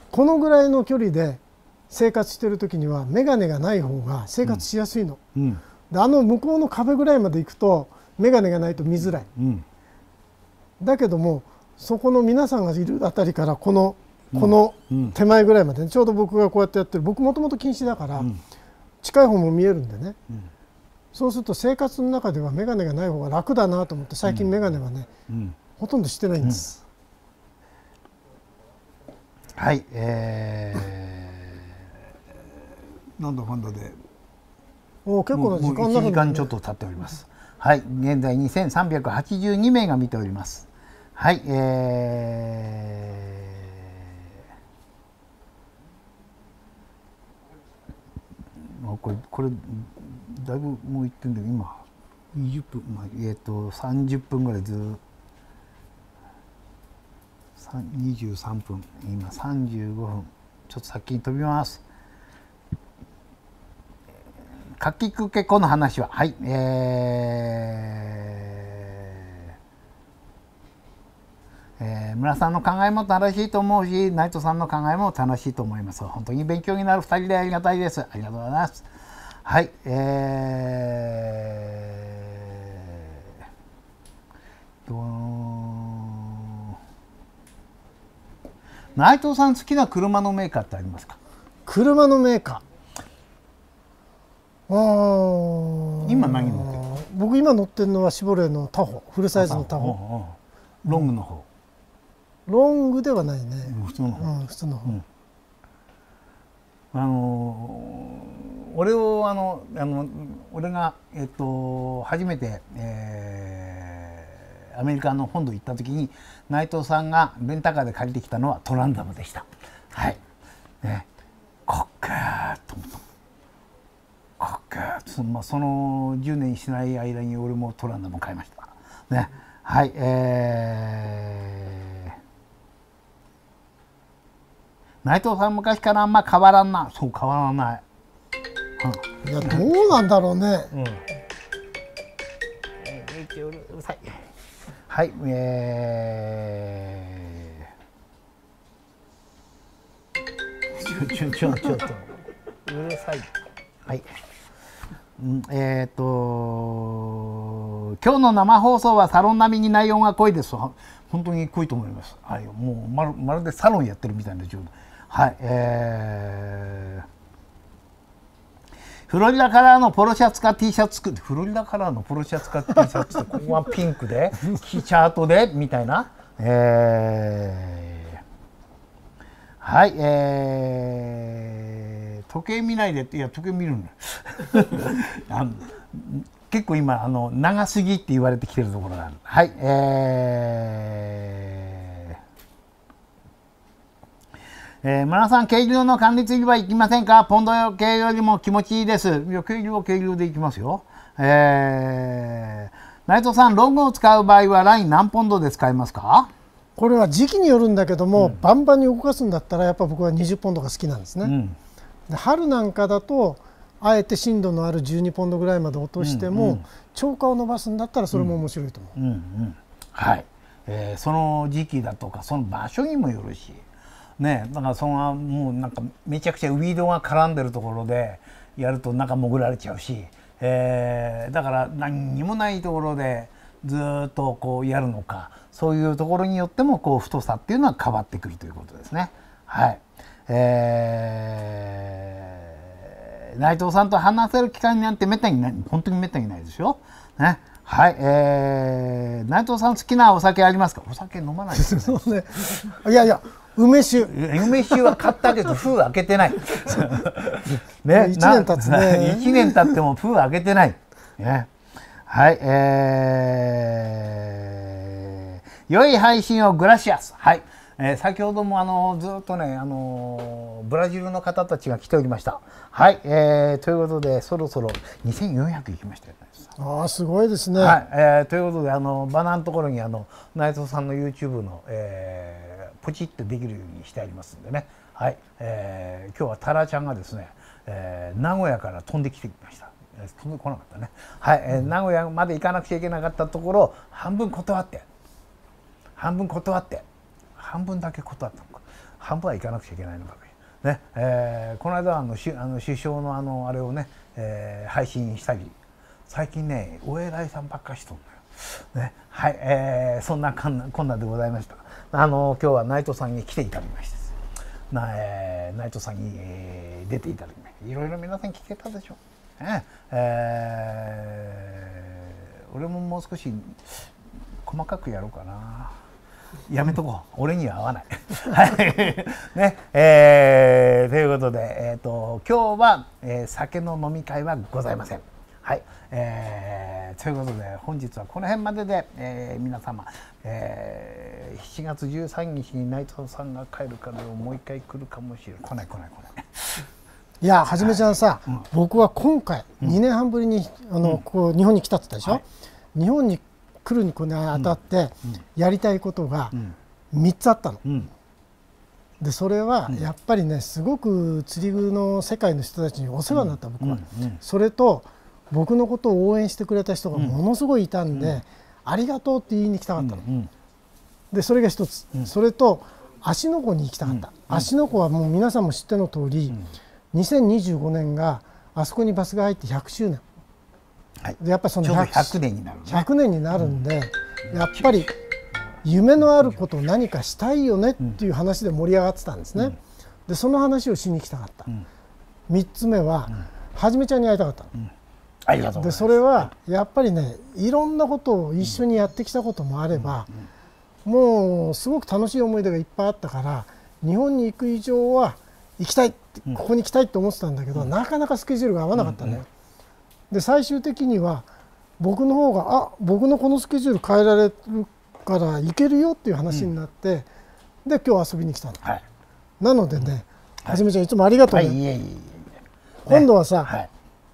このぐらいの距離で生活してる時には眼鏡がない方が生活しやすいの、であの向こうの壁ぐらいまで行くと眼鏡がないと見づらい、だけどもそこの皆さんがいるあたりからこのこの手前ぐらいまで、ね、ちょうど僕がこうやってやってる僕もともと近視だから、近い方も見えるんでね、そうすると生活の中では眼鏡がない方が楽だなと思って最近眼鏡はね、ほとんどしてないんです。はい、えー、なんだかんだで。お結構な時間な時間ちょっと経っております。はい、現在2382名が見ております。はい、えー。あこれこれだいぶもういってんだけど今。20分、まあ、えっ、ー、と30分ぐらいずっ23分。今35分。ちょっと先に飛びます。かきくけこの話は。はいえーえー、村さんの考えも正しいと思うし内藤さんの考えも正しいと思います。本当に勉強になる2人でありがたいです。ありがとうございます。はいえー、と内藤さん好きな車のメーカーってありますか？車のメーカー。あ今何乗ってる僕今乗ってるのはシボレーのタホ。フルサイズのタホ。ロングの方、ロングではないね、普通の方、うん、普通の方、うん、あの俺をあのあの俺がえっと初めて、えー、アメリカの本土行った時に内藤さんがレンタカーで借りてきたのはトランダムでした。はい。ね。かっけーと思った。かっけーそ,、まあ、その10年しない間に俺もトランダム買いました。ね。はいえー内藤さん昔からあんま変わらんな。そう変わらない、うん、いやどうなんだろうね、うん、はいえー、ちょちょちょちょっと。うるさい。はい。えっ、ー、と今日の生放送はサロン並みに内容が濃いです。本当に濃いと思います。はい。もうまるまるでサロンやってるみたいな状態はい、えー、フロリダカラーのポロシャツか T シャツ作ってフロリダカラーのポロシャツか T シャツってここはピンクで キチャートでみたいな、えー、はいえー、時計見ないでいや時計見るの あの結構今あの長すぎって言われてきてるところがある。はいえーえー、村さん、軽量の管理釣りは行きませんか？ポンド系よりも気持ちいいです。いや、軽量は軽量で行きますよ。えー、内藤さん、ロングを使う場合はライン何ポンドで使いますか？これは時期によるんだけども、うん、バンバンに動かすんだったらやっぱ僕は20ポンドが好きなんですね。うん、で春なんかだとあえて深度のある12ポンドぐらいまで落としても、うんうん、超過を伸ばすんだったらそれも面白いと思う。うんうん、はい、えー、その時期だとかその場所にもよるし。ねだからそのもうなんかめちゃくちゃウィードが絡んでるところでやると中潜られちゃうし、えー、だから何にもないところでずっとこうやるのかそういうところによってもこう太さっていうのは変わってくるということですね。はい、えー、内藤さんと話せる機会なんてめったにない本当にめったにないですよ。ね、はい、えー、内藤さん好きなお酒ありますか？お酒飲まないです。ねいやいや、梅酒。梅酒は買ったけど封開けてない。ね一年経つね。一年経っても封開けてない。ね。はいえー、良い配信をグラシアス。はい、えー、先ほどもあのずっとねあのブラジルの方たちが来ておりました。はい、えー、ということでそろそろ2400いきましたよね。あすごいですね、はいえー、ということであのバナのところにあの内藤さんの YouTube の、えーポチッとできるようにしてありますんでね、はい。えー、今日はタラちゃんがですね、えー、名古屋から飛んできてきました。飛んでこなかったね。はい、えー、名古屋まで行かなくちゃいけなかったところ半分断って。半分断って。半分だけ断ったのか。半分は行かなくちゃいけないのか。ね。えー、この間あのしあの首相のあのあれをね、えー、配信したり。最近ねお偉いさんばっかしとんのよ。ね。はい、えー、そんなこんなでございました。あの今日は内藤さんに来ていただきましてな、えー、内藤さんに、出ていただきましていろいろ皆さん聞けたでしょう。ねえー、俺ももう少し細かくやろうかな。やめとこう俺には合わない。はいねえー、ということで、えーと、今日は、えー、酒の飲み会はございません。はい、えー、ということで本日はこの辺までで、えー、皆様、えー、7月13日に内藤さんが帰るからもう一回来るかもしれない。来ない来ない来ない。いやはじめちゃんさ、はい、僕は今回2年半ぶりに、あの、こう日本に来たって言ったでしょ、はい、日本に来るにこにあたってやりたいことが3つあったの。でそれはやっぱりねすごく釣り具の世界の人たちにお世話になった僕は。それと僕のことを応援してくれた人がものすごいいたんで、ありがとうって言いに来たかったの。でそれが一つ、それと芦ノ湖に行きたかった、芦ノ湖はもう皆さんも知っての通り、2025年があそこにバスが入って100周年。はい、やっぱその 100, 100, 年。になる、ね、100年になるんで、うん、やっぱり夢のあることを何かしたいよねっていう話で盛り上がってたんですね。でその話をしに来たかった。3つ目は、はじめちゃんに会いたかった。ありがとうでそれはやっぱりねいろんなことを一緒にやってきたこともあれば、もうすごく楽しい思い出がいっぱいあったから日本に行く以上は行きたいここに行きたいと思ってたんだけど、なかなかスケジュールが合わなかったんだよ。で最終的には僕の方があ僕のこのスケジュール変えられるから行けるよっていう話になって、うん、で今日遊びに来たの、はい、なのでね、はじめちゃんいつもありがとうね、はい、今度はさ、はい